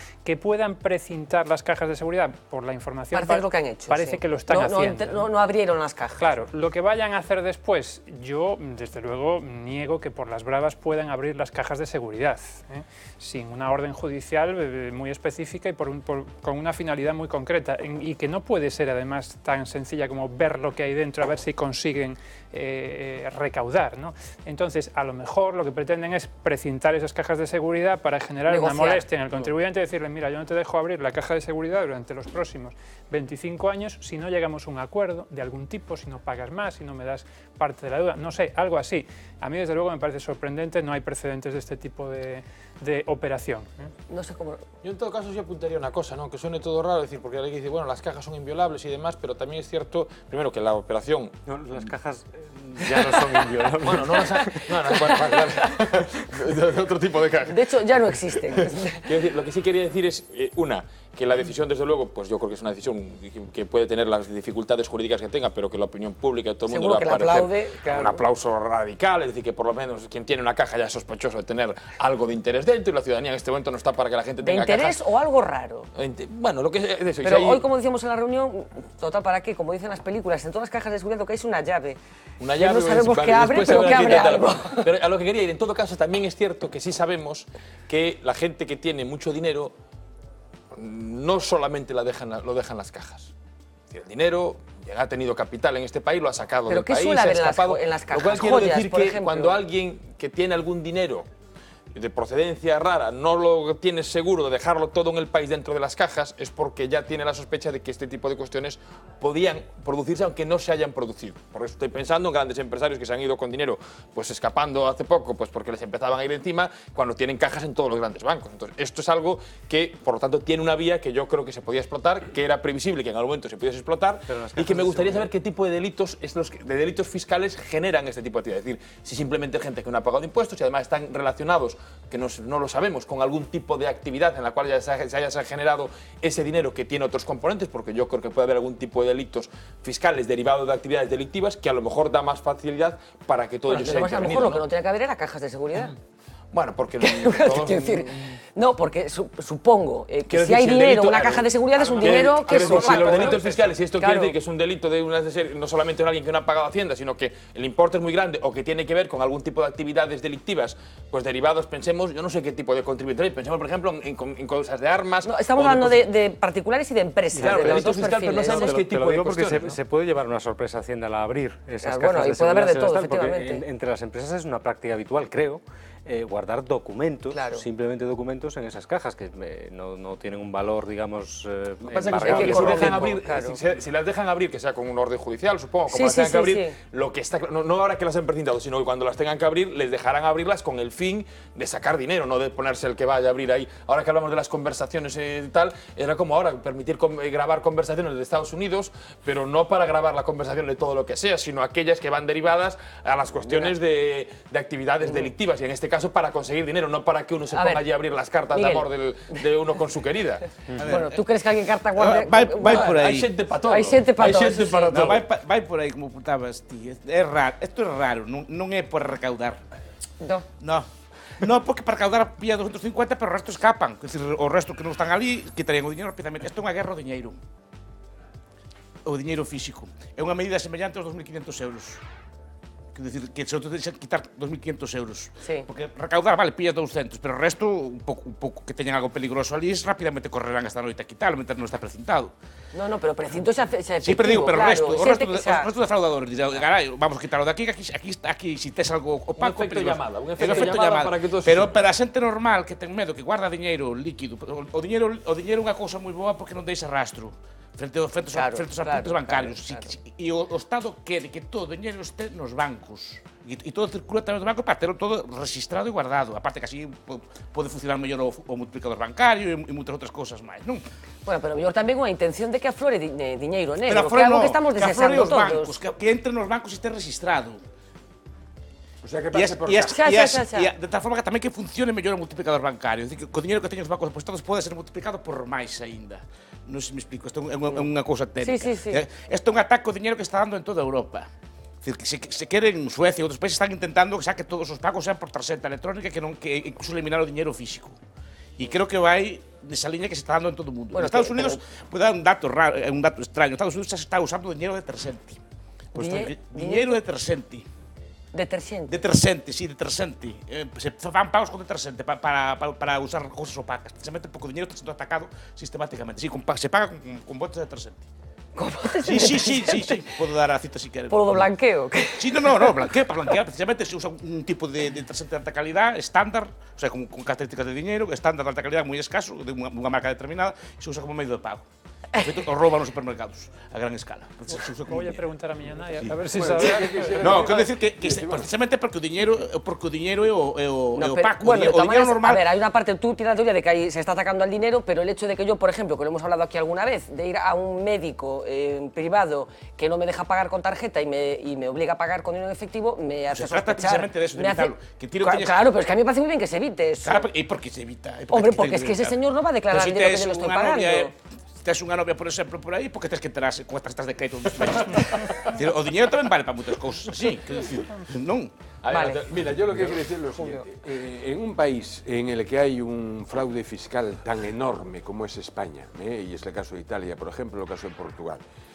Que puedan precintar las cajas de seguridad por la información. Parece pa- lo que han hecho. Parece sí. que lo están no, no haciendo. enter- No, no abrieron las cajas. Claro, lo que vayan a hacer después, yo desde luego niego que por las bravas puedan abrir las cajas de seguridad, ¿eh? sin una orden judicial eh, muy específica y por un- por- con una finalidad muy concreta, y que no puede ser además tan sencilla como ver lo que hay dentro, a ver si consiguen eh, eh, recaudar. ¿no? Entonces, a lo mejor lo que pretenden es precintar esas cajas de seguridad para generar Negociar. una molestia en el contribuyente y decirle, mira, yo no te dejo abrir la caja de seguridad durante los próximos 25 años si no llegamos a un acuerdo de algún tipo, si no pagas más, si no me das parte de la deuda, no sé, algo así. A mí, desde luego, me parece sorprendente, no hay precedentes de este tipo de, de operación. ¿eh? No sé cómo... Yo en todo caso sí apuntaría una cosa, ¿no? que suene todo raro, decir, porque alguien dice, bueno, las cajas son inviolables y demás, pero también es cierto, primero, que la operación... las cajas and ya no son inviolables. bueno, no las ha- no, no, bueno, vale, vale. de, de otro tipo de cajas. De hecho, ya no existen. Decir, lo que sí quería decir es, eh, una, que la decisión, desde luego, pues yo creo que es una decisión que, puede tener las dificultades jurídicas que tenga, pero que la opinión pública y todo el mundo Seguro le va que a aplaude, claro. un aplauso radical, es decir, que por lo menos quien tiene una caja ya es sospechoso de tener algo de interés dentro y la ciudadanía en este momento no está para que la gente ¿De tenga interés cajas. o algo raro? Ente- Bueno, lo que es eso. Pero si hay hoy, como decíamos en la reunión, total, ¿para qué? Como dicen las películas, en todas las cajas de seguridad lo que hay es una llave. una Que no sabemos qué abre, pero que abre algo. Pero a lo que quería ir, en todo caso, también es cierto que sí sabemos que la gente que tiene mucho dinero no solamente la dejan, lo dejan las cajas. El dinero ha tenido capital en este país, lo ha sacado ¿Pero del qué país, suele ha haber en las escapado. en las Lo cual cajas? quiero Joyas, decir que ejemplo. cuando alguien que tiene algún dinero de procedencia rara no lo tienes seguro de dejarlo todo en el país dentro de las cajas, es porque ya tiene la sospecha de que este tipo de cuestiones podían producirse aunque no se hayan producido. Por eso estoy pensando en grandes empresarios que se han ido con dinero pues escapando hace poco pues porque les empezaban a ir encima cuando tienen cajas en todos los grandes bancos. Entonces, esto es algo que, por lo tanto, tiene una vía que yo creo que se podía explotar, que era previsible que en algún momento se pudiese explotar y que me gustaría saber qué tipo de delitos, es los que- de delitos fiscales generan este tipo de actividad. Es decir, si simplemente gente que no ha pagado impuestos y además están relacionados, que no, s- no lo sabemos, con algún tipo de actividad en la cual ya se, ha- se haya generado ese dinero que tiene otros componentes, porque yo creo que puede haber algún tipo de delitos fiscales derivados de actividades delictivas que a lo mejor da más facilidad para que todo Bueno, ello sea a lo mejor lo que ¿no? no tiene que haber era cajas de seguridad. Bueno, porque Quiero todos- decir, no, porque su- supongo eh, que Quiero si decir, hay dinero en delito- una caja de seguridad es un Quiero- dinero que es decir, si los ¿no? delitos fiscales, y esto Claro. quiere decir que es un delito de una serie- no solamente de alguien que no ha pagado Hacienda, sino que el importe es muy grande o que tiene que ver con algún tipo de actividades delictivas, pues derivados, pensemos, yo no sé qué tipo de contribuyente hay, pensemos, por ejemplo, en, en- en cosas de armas. No, estamos hablando de, de particulares y de empresas, Claro, de los dos pero no sabemos qué tipo de porque se, cuestiones, ¿no? se puede llevar una sorpresa a Hacienda al abrir esas Ah, cajas bueno, de y puede haber de todo, efectivamente. en- entre las empresas es una práctica habitual, creo, eh, guardar documentos, simplemente documentos en esas cajas, que eh, no, no tienen un valor, digamos, eh, pasa que si, dejan abrir, si, se- si las dejan abrir, que sea con un orden judicial, supongo, como Sí, las sí, tengan que abrir, sí. lo que está no, no ahora que las han precintado, sino que cuando las tengan que abrir, les dejarán abrirlas con el fin de sacar dinero, no de ponerse el que vaya a abrir ahí. Ahora que hablamos de las conversaciones y tal, era como ahora permitir eh, grabar conversaciones de Estados Unidos, pero no para grabar la conversación de todo lo que sea, sino aquellas que van derivadas a las cuestiones de, de actividades delictivas, y en este caso para conseguir dinero, no para que uno se A ponga ver, allí a abrir las cartas Miguel. de amor del- de uno con su querida. Bueno, tú crees que alguien carta guarda... Vai, vai por aí. Hai xente pa todo. Hai xente pa Hai todo, sí. para No, todo. vai, pa- vai por aí como apuntabas ti. É raro, isto é raro, non, non é por recaudar. No. No. No, porque para recaudar pilla 250, pero o resto escapan. É dicir, o resto que non están ali quitarían o diñeiro rapidamente. Isto é unha guerra ao diñeiro. O diñeiro físico. É unha medida semellante aos 2.500 euros. Quer dicir, que se te deixan quitar 2.500 euros. Sí. Porque recaudar, vale, pillas 200, pero o resto, un pouco, un pouco que teñan algo peligroso ali, rapidamente correrán esta noite a quitarlo, mentre non está precintado. No, no, pero precinto xa, xa efectivo, Sí, pero digo, pero claro, resto, o resto, de, xa... o resto defraudadores, dirá, carai, vamos a quitarlo de aquí, aquí, aquí, si tes algo opaco, un efecto peligroso. llamada, un efecto, efecto llamada, llamada, para que todos... Pero para a xente normal que ten medo, que guarda diñeiro líquido, o, o diñeiro, o diñeiro é unha cousa moi boa porque non deixa rastro frente aos efectos, claro, frente aos apuntes bancarios. Claro, claro. Si, e o, o Estado quere que todo o dinheiro este nos bancos. E, e todo circula tamén do banco para terlo todo registrado e guardado. Aparte que así pode funcionar mellor o, o multiplicador bancario e, e moitas outras cousas máis, non? Bueno, pero mellor tamén unha intención de que aflore di, eh, diñeiro negro, pero aflore, que é algo no, que estamos desexando todos. Bancos, que, que entre nos bancos e este registrado. O sea, que pase por casa. De tal forma que tamén que funcione mellor o multiplicador bancario. É dicir, que o dinheiro que teñen os bancos apostados pode ser multiplicado por máis aínda non se me explico, isto é unha, é unha cousa técnica. Sí, sí, sí. Eh, isto é un ataque ao diñeiro que está dando en toda Europa. Que se, se queren Suecia e outros países están intentando que saque todos os pagos sean por tarxeta electrónica que non que incluso eliminar o diñeiro físico. E creo que vai nesa liña que se está dando en todo o mundo. Bueno, en Estados que, Unidos, pero... pode dar un dato raro, eh, un dato extraño, en Estados Unidos xa se está usando dinheiro deterxente. Pues, dinheiro deterxente. Deterxente. Deterxente, sí, deterxente. Eh, se fan pagos con deterxente pa, para, para, para usar cousas opacas. Precisamente porque o diñeiro está sendo atacado sistemáticamente. Sí, con, se paga con, con botes de deterxente. Con botes Sí, de sí, sí, sí, sí. Podo dar a cita si queren. Polo do blanqueo. que- Sí, no, no, no, blanqueo, para blanquear precisamente se usa un tipo de, de deterxente de alta calidad, estándar, o sea, con, con características de diñeiro, estándar de alta calidad moi escaso, de unha, unha marca determinada, e se usa como medio de pago. De feito, o rouban nos supermercados a gran escala. Se como Voy a preguntar a mi naya, Sí. a ver si Bueno, sabe. No, quero decir que, que se- precisamente porque o diñeiro porque o diñeiro é o, é o, é No, o pero, opaco, bueno, o diñeiro normal. A ver, hay una parte, tú tienes la teoría de que ahí se está atacando al dinero, pero el hecho de que yo, por ejemplo, que lo hemos hablado aquí alguna vez, de ir a un médico eh, privado que no me deja pagar con tarjeta y me, y me obliga a pagar con dinero en efectivo, me hace se trata precisamente de eso, de hace- evitarlo. Que tiro Cla- teñes- Claro, pero es que a mí me parece muy bien que se evite eso. Claro, e por que se evita? Hombre, que porque es que ese señor no va a declarar el dinero que yo le estoy pagando. Tes unha novia, por exemplo, por aí, porque tes que terás con tarxetas de crédito dos países. O diñeiro tamén vale para moitas cousas así, non. A ver, Mira, yo lo que quiero decir es lo siguiente. Eh, en un país en el que hay un fraude fiscal tan enorme como es España, ¿eh? y es el caso de Italia, por ejemplo, el caso de Portugal,